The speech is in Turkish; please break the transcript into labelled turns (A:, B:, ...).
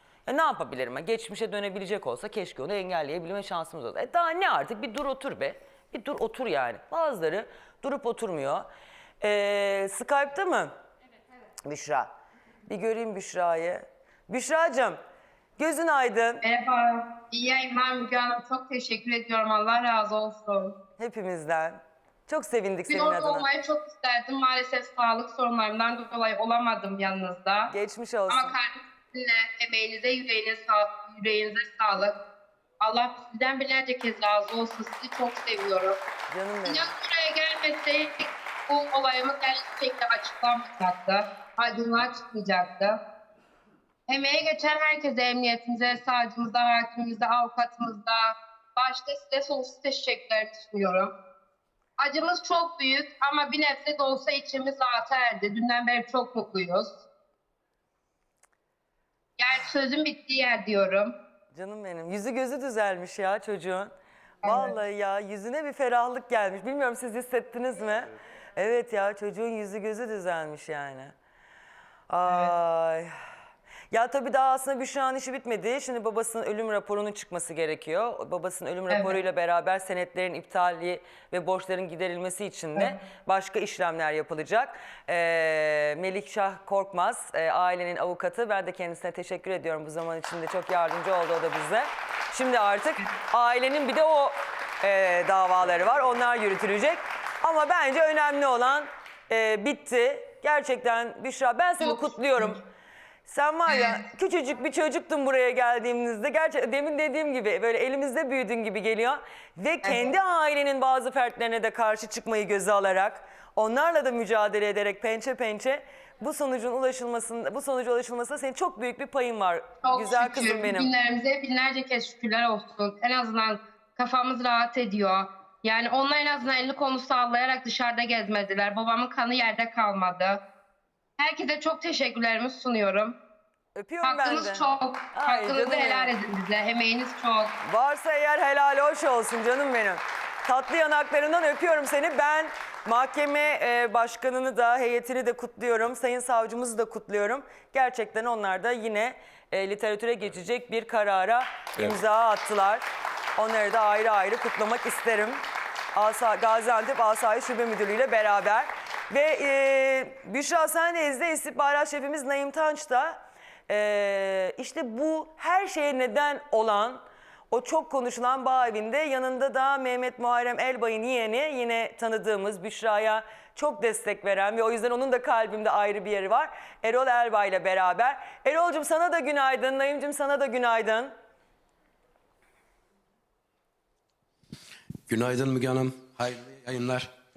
A: Ya ne yapabilirim? Geçmişe dönebilecek olsa keşke onu engelleyebilme şansımız olsa. E daha ne artık? Bir dur otur be. Bir dur otur yani. Bazıları durup oturmuyor. Ee, Skype'ta mı? Evet, evet. Büşra. Bir göreyim Büşra'yı. Büşra'cığım gözün aydın.
B: Merhaba, iyi yayınlar Müge Hanım. Çok teşekkür ediyorum. Allah razı olsun.
A: Hepimizden. Çok sevindik
B: Bir
A: senin
B: orada
A: adına.
B: olmayı çok isterdim. Maalesef sağlık sorunlarımdan dolayı olamadım yanınızda.
A: Geçmiş olsun.
B: Ama kalbinizle, emeğinize, yüreğinize, sağ- yüreğinize sağlık. Allah sizden binlerce kez razı olsun. Sizi çok seviyorum.
A: Canım benim.
B: İnan buraya gelmeseydik bu olayımız şekilde açıklanmayacaktı. Aydınlığa çıkmayacaktı. Emeğe geçen herkese, emniyetimize, savcımıza, hakimimize, avukatımıza, başta size sonsuz teşekkürler sunuyorum. Acımız çok büyük ama bir nebze de olsa içimiz rahata erdi. Dünden beri çok mutluyuz. Yani sözüm bittiği yer diyorum.
A: Canım benim. Yüzü gözü düzelmiş ya çocuğun. Vallahi ya yüzüne bir ferahlık gelmiş. Bilmiyorum siz hissettiniz mi? Evet ya çocuğun yüzü gözü düzelmiş yani. Ay. Ya tabii daha aslında Büşra'nın işi bitmedi. Şimdi babasının ölüm raporunun çıkması gerekiyor. Babasının ölüm
B: Evet.
A: raporuyla beraber senetlerin iptali ve borçların giderilmesi için de başka işlemler yapılacak. Ee, Melikşah Korkmaz, e, ailenin avukatı. Ben de kendisine teşekkür ediyorum bu zaman içinde. Çok yardımcı oldu o da bize. Şimdi artık ailenin bir de o e, davaları var. Onlar yürütülecek. Ama bence önemli olan e, bitti. Gerçekten Büşra ben seni kutluyorum. Sen var ya küçücük bir çocuktun buraya geldiğimizde. Gerçekten demin dediğim gibi böyle elimizde büyüdün gibi geliyor. Ve kendi ailenin bazı fertlerine de karşı çıkmayı göze alarak onlarla da mücadele ederek pençe pençe bu sonucun ulaşılmasında bu sonuca ulaşılmasında senin çok büyük bir payın var.
B: Çok
A: Güzel
B: şükür.
A: kızım benim.
B: Günlerimize binlerce kez şükürler olsun. En azından kafamız rahat ediyor. Yani onlar en azından elini kolunu sallayarak dışarıda gezmediler. Babamın kanı yerde kalmadı. Herkese çok teşekkürlerimi sunuyorum.
A: Öpüyorum ben de.
B: Hakkınız çok.
A: Ay,
B: Hakkınızı
A: canım
B: helal
A: benim.
B: edin bize. Emeğiniz çok.
A: Varsa eğer helal hoş olsun canım benim. Tatlı yanaklarından öpüyorum seni. Ben mahkeme e, başkanını da heyetini de kutluyorum. Sayın savcımızı da kutluyorum. Gerçekten onlar da yine e, literatüre geçecek bir karara imza attılar. Onları da ayrı ayrı kutlamak isterim. Asa, Gaziantep Asayiş Şube Müdürlüğü ile beraber. Ve e, Büşra Sendeyiz istihbarat şefimiz Naim Tanç da e, işte bu her şeye neden olan o çok konuşulan bağ evinde yanında da Mehmet Muharrem Elbay'ın yeğeni yine tanıdığımız Büşra'ya çok destek veren ve o yüzden onun da kalbimde ayrı bir yeri var. Erol Elbay ile beraber. Erol'cum sana da günaydın, Naim'cim sana da günaydın.
C: Günaydın Müge Hanım. Hayırlı yayınlar.